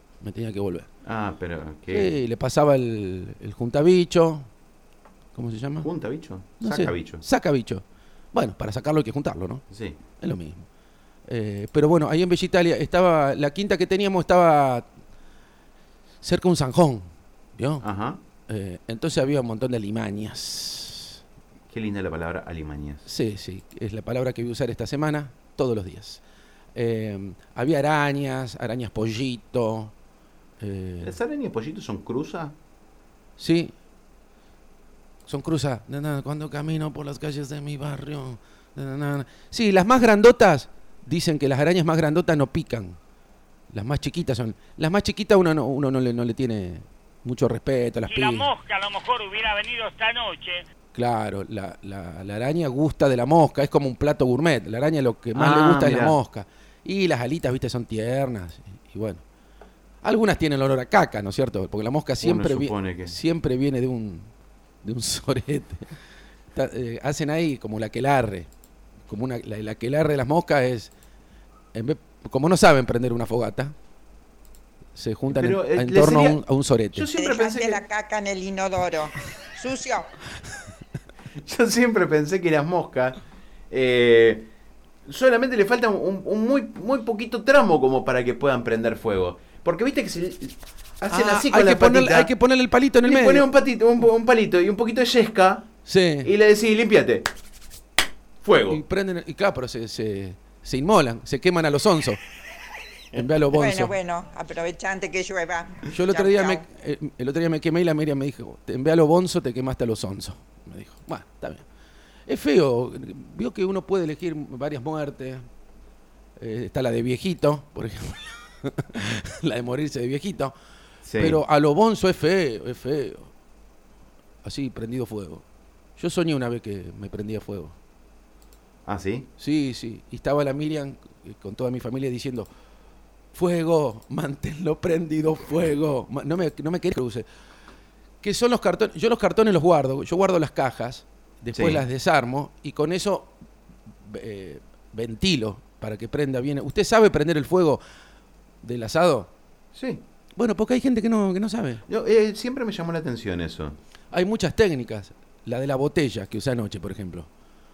Me tenía que volver. Ah, pero Sí, ¿qué? le pasaba el, el juntabicho. ¿Cómo se llama? ¿Junta bicho? No Saca sé, bicho. Saca bicho. Bueno, para sacarlo hay que juntarlo, ¿no? Sí. Es lo mismo. Eh, pero bueno, ahí en Bella Italia estaba. La quinta que teníamos estaba cerca de un zanjón. ¿Vio? Ajá. Eh, entonces había un montón de alimañas. Qué linda la palabra alimañas. Sí, sí, es la palabra que voy a usar esta semana, todos los días. Eh, había arañas, arañas pollito. eh, ¿Las arañas pollitos son cruzas? Sí. Son cruzas. Na, na, Cuando camino por las calles de mi barrio. Na, na, na, na. Sí, las más grandotas. Dicen que las arañas más grandotas no pican. Las más chiquitas son. Las más chiquitas uno no, uno no, le, no le tiene mucho respeto. Las Si la pibes. mosca a lo mejor hubiera venido esta noche, Claro, la, la- la araña gusta de la mosca. Es como un plato gourmet. La araña lo que más Ah, le gusta es mirá. la mosca. Y las alitas, viste, son tiernas. Y, y bueno. Algunas tienen olor a caca, ¿no es cierto? Porque la mosca siempre, vi- supone que- siempre viene de un, de un sorete. Ta- eh, hacen ahí como la quelarre. Como una, la, la quelarre de las moscas es. en vez- como no saben prender una fogata, se juntan Pero, en, eh, en le torno a, sería- un, a un sorete. Yo Te siempre pensé dejaste que- la caca en el inodoro. Sucio. Yo siempre pensé que las moscas eh, solamente le falta un, un muy, muy poquito tramo como para que puedan prender fuego. Porque viste que se hacen Ah, así con hay, la que ponerle, patita. hay que ponerle el palito en el le medio. pones un, patito, un, un palito y un poquito de yesca Sí. y le decís, limpiate. Fuego. Y prenden, y claro, pero se, se, se inmolan, se queman a los onzos. En vez a los bonzos. Bueno, bueno, aprovechante que llueva. Yo el otro, Chau, día chau. me, eh, el otro día me quemé y la Miriam me dijo, en vez a los bonzos te quemaste a los onzos. Me dijo, bueno, está bien. Es feo, vio que uno puede elegir varias muertes. Eh, está la de viejito, por ejemplo. la de morirse de viejito. Sí. Pero a lo bonzo es feo, es feo. Así, prendido fuego. Yo soñé una vez que me prendía fuego. Ah, sí. Sí, sí. Y estaba la Miriam eh, con toda mi familia diciendo, fuego, manténlo prendido, fuego. Ma- No me, no me querés que use. Que son los cartones, yo los cartones los guardo, yo guardo las cajas, después Sí. las desarmo y con eso eh, ventilo para que prenda bien. ¿Usted sabe prender el fuego del asado? Sí. Bueno, porque hay gente que no, que no sabe. Yo, eh, siempre me llamó la atención eso. Hay muchas técnicas. La de la botella que usé anoche, por ejemplo.